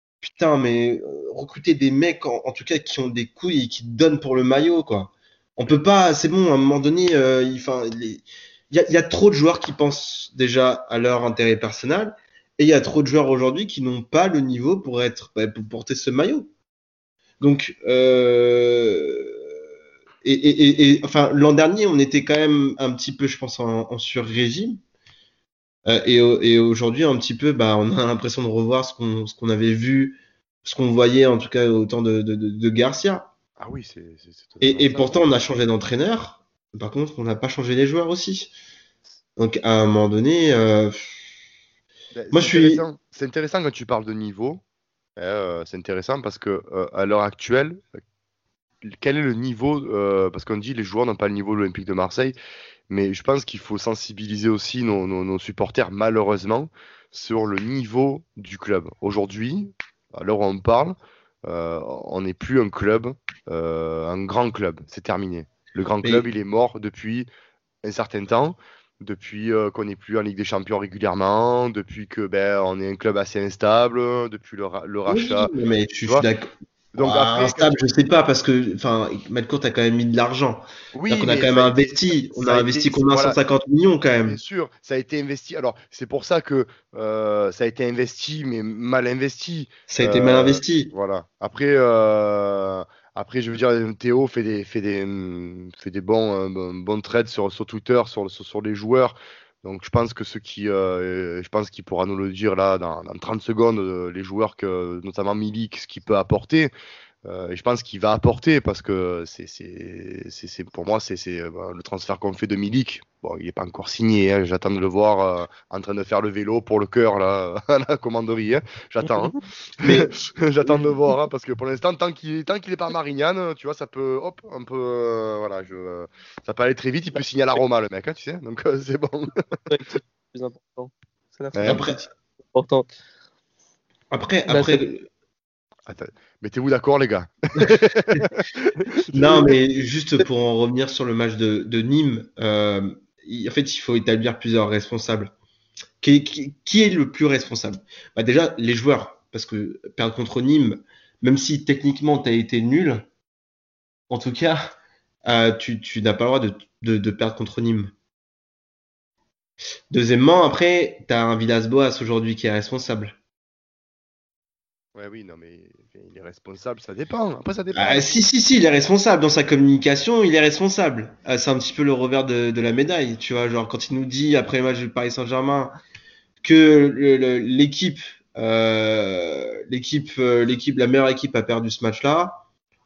putain, mais euh, recruter des mecs, en, tout cas, qui ont des couilles et qui donnent pour le maillot, quoi. On peut pas, c'est bon, à un moment donné, euh, il, il y, a trop de joueurs qui pensent déjà à leur intérêt personnel et il y a trop de joueurs aujourd'hui qui n'ont pas le niveau pour être bah, pour porter ce maillot. Donc euh, et, enfin l'an dernier on était quand même un petit peu je pense en, sur régime euh, et, aujourd'hui un petit peu bah on a l'impression de revoir ce qu'on ce qu'on avait vu ce qu'on voyait en tout cas au temps de, de, Garcia. Ah oui c'est. Et, pourtant on a changé d'entraîneur par contre, on n'a pas changé les joueurs aussi. Donc à un moment donné, euh, moi je suis. C'est intéressant quand tu parles de niveau. Hein, euh, c'est intéressant parce que euh, à l'heure actuelle, quel est le niveau Parce qu'on dit les joueurs n'ont pas le niveau de l'Olympique de Marseille, mais je pense qu'il faut sensibiliser aussi nos, supporters malheureusement sur le niveau du club. Aujourd'hui, à l'heure où on parle, on n'est plus un club, un grand club. C'est terminé. Le grand club, il est mort depuis un certain temps, depuis euh, qu'on n'est plus en Ligue des Champions régulièrement, depuis que ben on est un club assez instable, depuis le, rachat. Oui, mais je suis d'accord. Donc instable, je sais pas parce que enfin Malcourt a quand même mis de l'argent. Oui, on a quand même investi, on a, investi combien? 150 millions quand même. Bien sûr, ça a été investi. Alors c'est pour ça que euh, ça a été investi, mais mal investi. Ça a été mal investi. Euh, voilà. Après. Après, je veux dire, Théo fait des, fait des, fait des bons, euh, bons trades sur, sur Twitter, sur, sur, les joueurs. Donc, je pense que ce qui, euh, je pense qu'il pourra nous le dire là dans, dans 30 secondes, euh, les joueurs que, notamment Milik, ce qu'il peut apporter. Euh, je pense qu'il va apporter parce que c'est, pour moi, c'est, euh, le transfert qu'on fait de Milik. Bon, il n'est pas encore signé. Hein. j'attends de le voir euh, en train de faire le vélo pour le cœur là, à la commanderie. Hein. j'attends. Hein. Mais j'attends de le voir hein, parce que pour l'instant, tant qu'il tant qu'il n'est pas Marignane, tu vois, ça peut, hop, un peu, voilà, je, ça peut aller très vite. Il peut signer à la Roma, le mec, tu sais. Donc c'est bon. c'est plus important. C'est la après, importante. Après, après. Mettez-vous d'accord, les gars. non, mais juste pour en revenir sur le match de, Nîmes, euh, en fait, il faut établir plusieurs responsables. Qui, est le plus responsable? Bah Déjà, les joueurs. Parce que perdre contre Nîmes, même si techniquement tu as été nul, en tout cas, euh, tu, n'as pas le droit de, de, perdre contre Nîmes. Deuxièmement, après, tu as un Villas-Boas aujourd'hui qui est responsable. Ouais, oui, non, mais il est responsable, ça dépend. Après, ça dépend. Ah, si, si, si, il est responsable. Dans sa communication, il est responsable. Ah, c'est un petit peu le revers de, de, la médaille, tu vois. Genre, quand il nous dit, après le match du Paris Saint-Germain, que l'équipe, euh, l'équipe, euh, l'équipe, la meilleure équipe a perdu ce match-là,